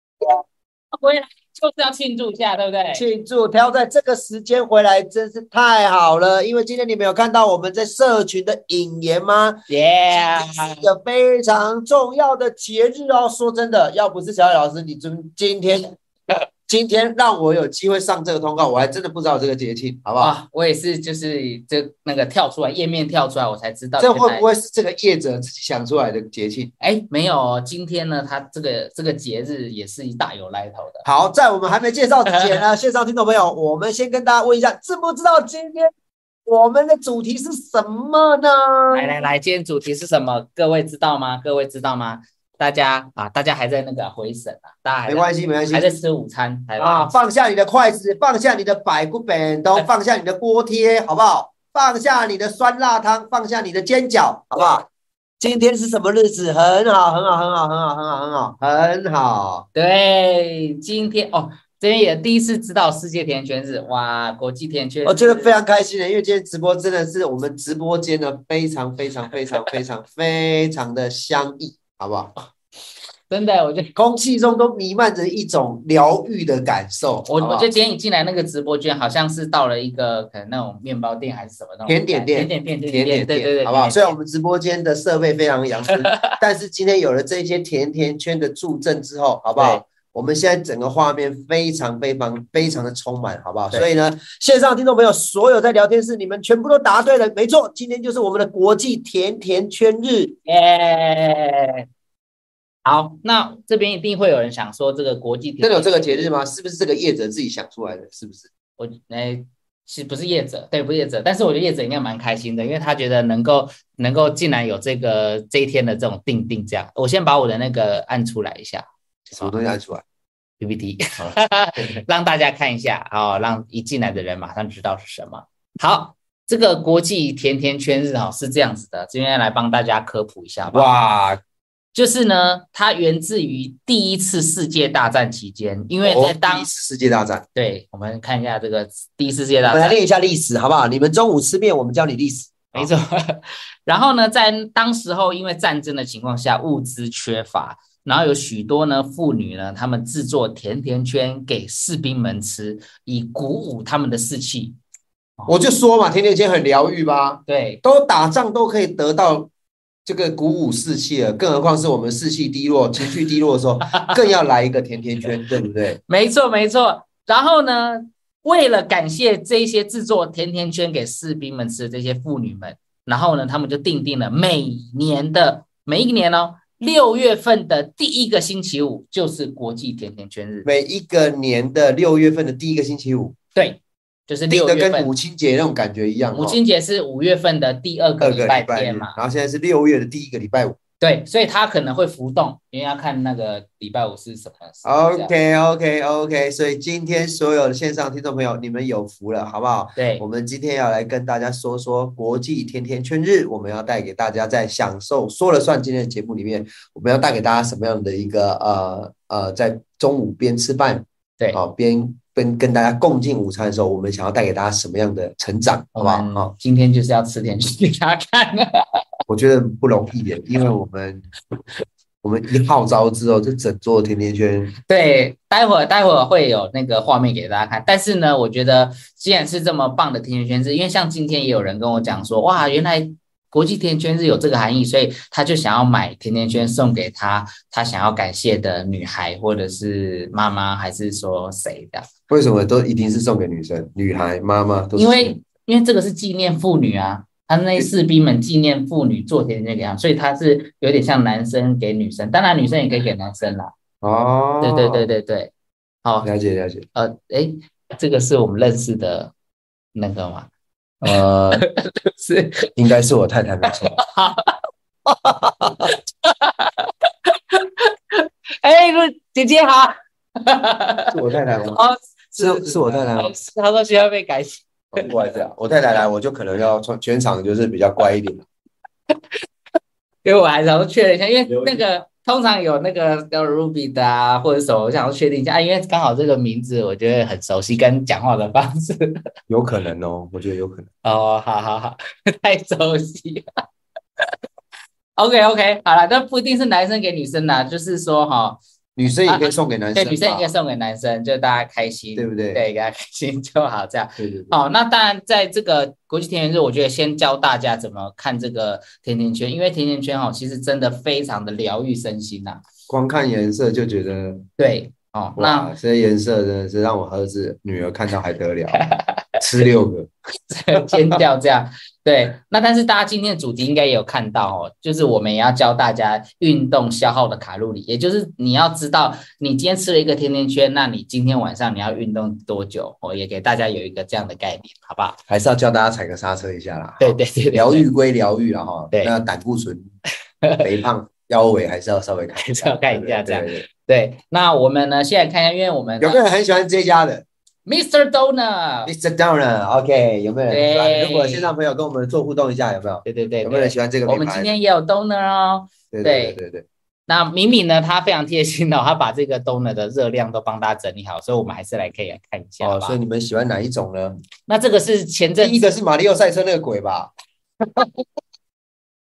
回来就是要庆祝一下，对不对？庆祝，挑在这个时间回来真是太好了。因为今天你们有看到我们在社群的引言吗？耶！一个非常重要的节日哦。说真的，要不是小赖老师，你今今天 今天让我有机会上这个通告，我还真的不知道有这个节庆，好不好？哇，我也是，就是这那个跳出来页面跳出来，我才知道这原会来不。会是这个业者自己想出来的节庆？哎，没有哦，今天呢，他这个这个节日也是一大有来头的。好，在我们还没介绍之 前呢，线上听众朋友，我们先跟大家问一下，知不知道今天我们的主题是什么呢？来来来，今天主题是什么？各位知道吗？各位知道吗？大家啊，大家还在那个回神啊，大家还没在关系，没关系还在吃午餐，还啊，放下你的筷子，放下你的百菇 本都，放下你的锅贴，好不好？放下你的酸辣汤，放下你的煎饺，好不好？今天是什么日子？很好，很好，很好，很好，很好，很好，很好。对，今天哦，这边也第一次知道世界甜圈日，哇，国际甜圈日，我觉得哦非常开心的，因为今天直播真的是我们直播间呢非常非常非常非常非常的相异，好不好？真的，我觉得空气中都弥漫着一种疗愈的感受。我好不我好觉得今天你进来那个直播间，好像是到了一个可能那种面包店还是什么那种甜点店甜点店，甜点对对对，店，好不好？甜虽然点我们直播间的设备非常阳 春，但是今天有了这些甜甜圈的助阵之后，好不对好？我们现在整个画面非常非常非常的充满，好不好？对所以呢，线上听众朋友，所有在聊天室你们全部都答对了，没错，今天就是我们的国际甜甜圈日。耶。好，那这边一定会有人想说这个国际甜真的有点，这个节日吗？是不是这个业者自己想出来的？是不是？我哎。是不是业者？对，不是业者，但是我觉得业者应该蛮开心的，因为他觉得能够能够竟然有这个这一天的这种定定这样。我先把我的那个按出来一下，什么东西拿出来？ PPT，让大家看一下啊、哦，让一进来的人马上知道是什么。好，这个国际甜甜圈日哦是这样子的，今天来帮大家科普一下吧。哇，就是呢，它源自于第一次世界大战期间，因为在哦第当、一次世界大战。对，我们看一下这个第一次世界大我们来战，练一下历史，好不好？你们中午吃面，我们教你历史。 没错。然后呢，在当时候因为战争的情况下，物资缺乏，然后有许多呢妇女呢，她们制作甜甜圈给士兵们吃，以鼓舞他们的士气。我就说嘛，甜甜圈很疗愈吧，对，都打仗都可以得到这个鼓舞士气了，更何况是我们士气低落、情绪低落的 时候，更要来一个甜甜圈，对不对？没错没错。然后呢，为了感谢这些制作甜甜圈给士兵们吃的这些妇女们，然后呢，他们就定定了每年的每一年哦，六月份的第一个星期五就是国际甜甜圈日。每一个年的六月份的第一个星期五，对，就是定六的月跟份。母亲节那种感觉一样、哦，母亲节是五月份的第二个二个礼礼拜拜日，天嘛然，后现在是六月的第一个礼拜五。对，所以它可能会浮动，因为要看那个礼拜五是啊什么时候这样。 OK OK OK，所以今天所有的线上听众朋友，你们有福了，好不好？对我，们今天要来跟大家说说国际甜甜圈日，我们要带给大家在享受说了算今天的节目里面，我们要带给大家什么样的一个呃呃，在中午边吃饭，对好、边边跟大家共进午餐的时候，我们想要带给大家什么样的成长，好不好？好、好？今天就是要吃点心给大家看。我觉得不容易的，因为我们我们一号召之后，这整座甜甜圈对，待会儿待会儿会有那个画面给大家看。但是呢，我觉得既然是这么棒的甜甜圈日，因为像今天也有人跟我讲说，哇，原来国际甜甜圈日有这个含义，所以他就想要买甜甜圈送给他他想要感谢的女孩，或者是妈妈，还是说谁的？为什么都一定是送给女生、女孩、妈妈？都是因为因为这个是纪念妇女啊，他那士兵们纪念妇女做甜甜圈给他们，所以他是有点像男生给女生，当然女生也可以给男生啦。哦，对对对，对对，好，了解了解。呃，诶，这个是我们认识的那个吗？呃， 是， 应 该是我太太没错。哎，姐姐 好。是我太太吗？哦， 是是我太太吗老？师他说需要被改写。哦不好意思啊，我太太来，我就可能要穿全场就是比较乖一点。因为我还然后确认一下，因为那个通常有那个叫 Ruby 的啊，或者什么，我想要确定一下，啊、因为刚好这个名字我觉得很熟悉，跟讲话的方式。有可能哦，我觉得有可能。哦，好好好，太熟悉了。OK OK，好了，但不一定是男生给女生啦，就是说哈，女生也可以送给男生吧，啊对，女生应该送给男生，就大家开心，对不对？对，给他开心就好，这样。 对对对好，那当然，在这个国际甜甜圈，我觉得先教大家怎么看这个甜甜圈，因为甜甜圈哦，其实真的非常的疗愈身心呐、光看颜色就觉得对，哦，那哇，这些颜色真的是让我儿子女儿看到还得了，吃六个。尖叫这样，对，那但是大家今天的主题应该也有看到哦，就是我们也要教大家运动消耗的卡路里，也就是你要知道你今天吃了一个甜甜圈，那你今天晚上你要运动多久哦，也给大家有一个这样的概念，好不好？还是要叫大家踩个刹车一下啦。对对对，对疗愈归疗愈了哈，对那胆固醇、肥胖、腰围还是要稍微看一下，还是要看一下这样对。对对对。那我们呢，现在看一下，因为我们有没有人很喜欢这家的 Mr. Donut， Mr. Downer？OK，有没有人喜欢？对如果线上朋友跟我们做互动一下，有没有？对对对，有没有人喜欢这个我品们牌今？天也有 donor 哦。对对对对对，那敏敏呢，她非常贴心哦，她把这个 donor 的热量都帮大家整理好，所以我们还是来可以来看一对下好哦，不好所以你们喜欢哪一种呢？那这个是前第阵一个是马里奥赛车那个鬼吧？